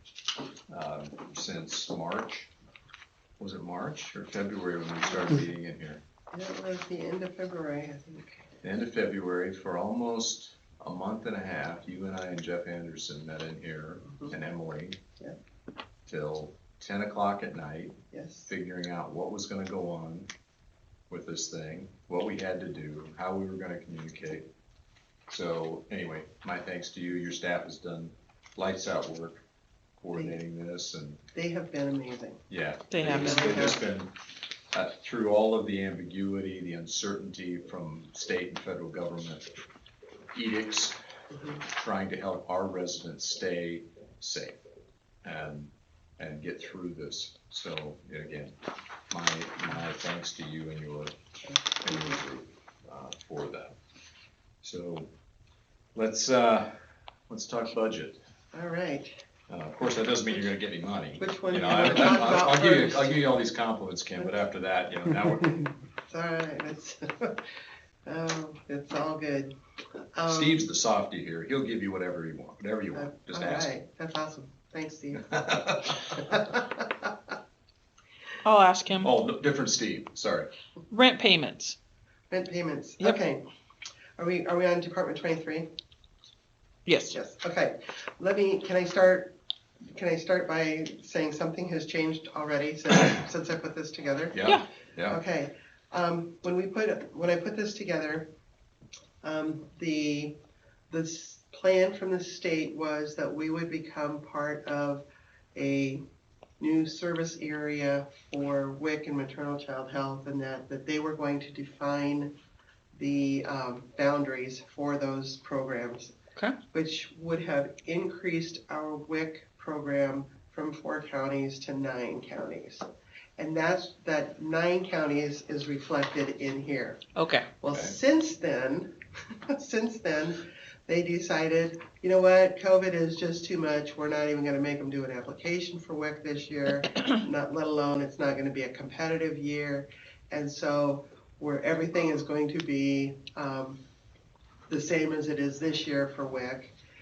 since March. Was it March or February when we started meeting in here? It was the end of February, I think. The End of February, for almost a month and a half, you and I and Jeff Anderson met in here and Emily. Yep. Till ten o'clock at night, Yes, figuring out what was gonna go on with this thing, what we had to do, how we were gonna communicate. So anyway, my thanks to you, your staff has done lights out work coordinating this and they have been amazing. yeah. They have It's been. been- It's been, uh, through all of the ambiguity, the uncertainty from state and federal government edicts, trying to help our residents stay safe and, and get through this. So again, my, my thanks to you and your, and your group, uh, for that. So let's, uh, let's talk budget. All right, Uh, Of course, that doesn't mean you're gonna get any money. Which one You know, do you I- wanna talk I- I'll about give you, first? I'll give you all these compliments, Kim, but after that, you know, now we're, it's all right, it's, oh, it's all good. Um, Steve's the softy here. He'll give you whatever you want, whatever you uh, want. Just all ask. him. right, That's awesome, thanks, Steve. I'll ask him. Oh, no, different Steve, sorry. Rent payments. Rent payments, Yep. okay. Are we, are we on Department twenty-three? Yes. Yes, okay. Let me, can I start, can I start by saying something has changed already since, since I put this together? Yeah, Yeah. yeah. Okay, um, when we put, when I put this together, um, the, this plan from the state was that we would become part of a new service area for WIC and maternal child health and that, that they were going to define the, um, boundaries for those programs. Okay. Which would have increased our WIC program from four counties to nine counties. And that's, that nine counties is reflected in here. Okay. Well, Okay. since then, since then, they decided, you know what, COVID is just too much. We're not even gonna make them do an application for WIC this year, not, let alone, it's not gonna be a competitive year. And so, where everything is going to be, um, the same as it is this year for WIC.